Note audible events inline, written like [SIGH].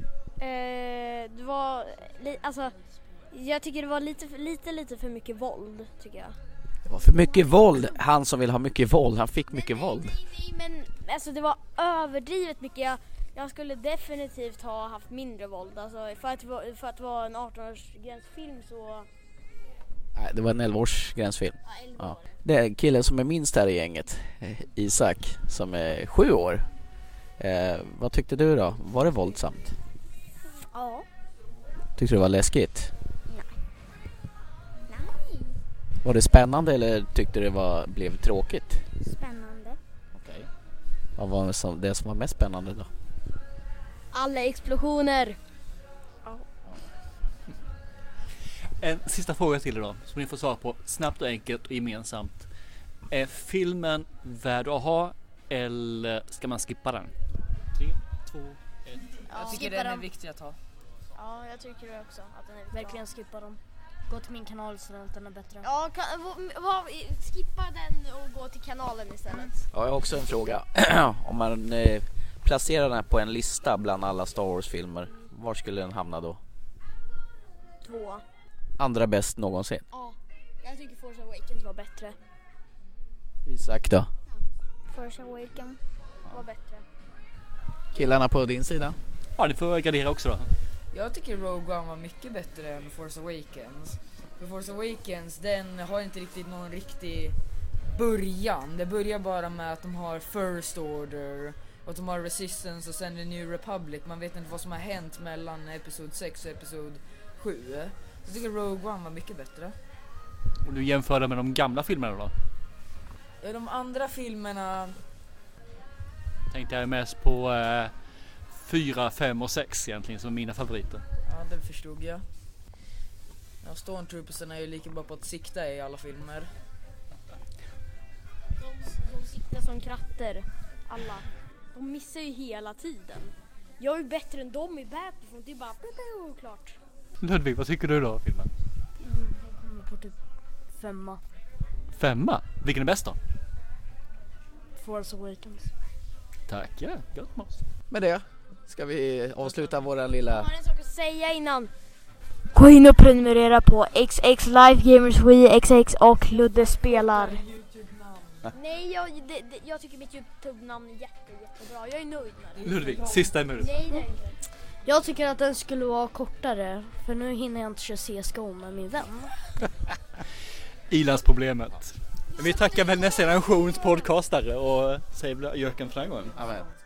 Eh, det var, li- alltså, jag tycker det var lite, för- lite, lite för mycket våld tycker jag. Det var för mycket våld, han som vill ha mycket våld, han fick mycket våld. Men alltså det var överdrivet mycket. Jag, jag skulle definitivt ha haft mindre våld. Alltså, för, att, det var- för att det var en 18-årsgränsfilm så... Nej, det var en 11-års gränsfilm. Ja, 11 Ja. Det är killen som är minst här i gänget, eh, Isak, som är sju år. Eh, vad tyckte du då? Var det våldsamt? Ja. Tyckte du det var läskigt? Nej. Var det spännande eller tyckte du det var, blev tråkigt? Spännande. Vad var det som, det som var mest spännande då? Alla explosioner! En sista fråga till er då, som ni får svara på snabbt och enkelt och gemensamt. Är filmen värd att ha eller ska man skippa den? Tre, två, ett. Jag tycker den är viktig att ha. Ja, jag tycker det också. Att den är Verkligen skippa dem. Gå till min kanal så att den är bättre. Ja, kan, v- vad- skippa den och gå till kanalen istället. Ja, jag har också en fråga. [CLEARS THROAT] Om man eh, placerar den här på en lista bland alla Star Wars-filmer, var skulle den hamna då? Två. Andra bäst någonsin? Ja. Jag tycker Force Awakens var bättre. Isak då? Force Awakens. Var bättre. Killarna på din sida? Ja, ni får gardera också då. Jag tycker Rogue One var mycket bättre än Force Awakens. För Force Awakens, den har inte riktigt någon riktig början. Det börjar bara med att de har First Order och att de har Resistance och sen The New Republic. Man vet inte vad som har hänt mellan Episod 6 och Episod 7. Jag tycker Rogue One var mycket bättre. Och du jämför den med de gamla filmerna då? Ja, de andra filmerna, Tänkte jag mest på eh, fyra, fem och sex egentligen som är mina favoriter. ja den förstod jag. Ja, Stormtroopersen är ju lika bra på att sikta i alla filmer. De, de siktar som kratter. Alla. De missar ju hela tiden. Jag är ju bättre än dem i Battlefront. Det är bara boom, klart. Ludvig, vad tycker du då om filmen? Mm, jag kommer på typ femma. Femma? Vilken är bäst då? Force Awakens. Tackar, gött mos. Med det ska vi avsluta våran lilla... Har ni en sak att säga innan? Gå in och prenumerera på XX Live Gamers Wii XX och Ludde spelar. Nej, jag, det, det, jag tycker mitt Youtube-namn är jätte, jättebra. Jag är nöjd med det. Ludvig, sista emot. Nej, det är inte. Jag tycker att den skulle vara kortare för nu hinner jag inte köra CSGO med min vän. I-landsproblemet. Vi tackar väl nästa generations podcastare och säger väl göken för den här gången. Amen.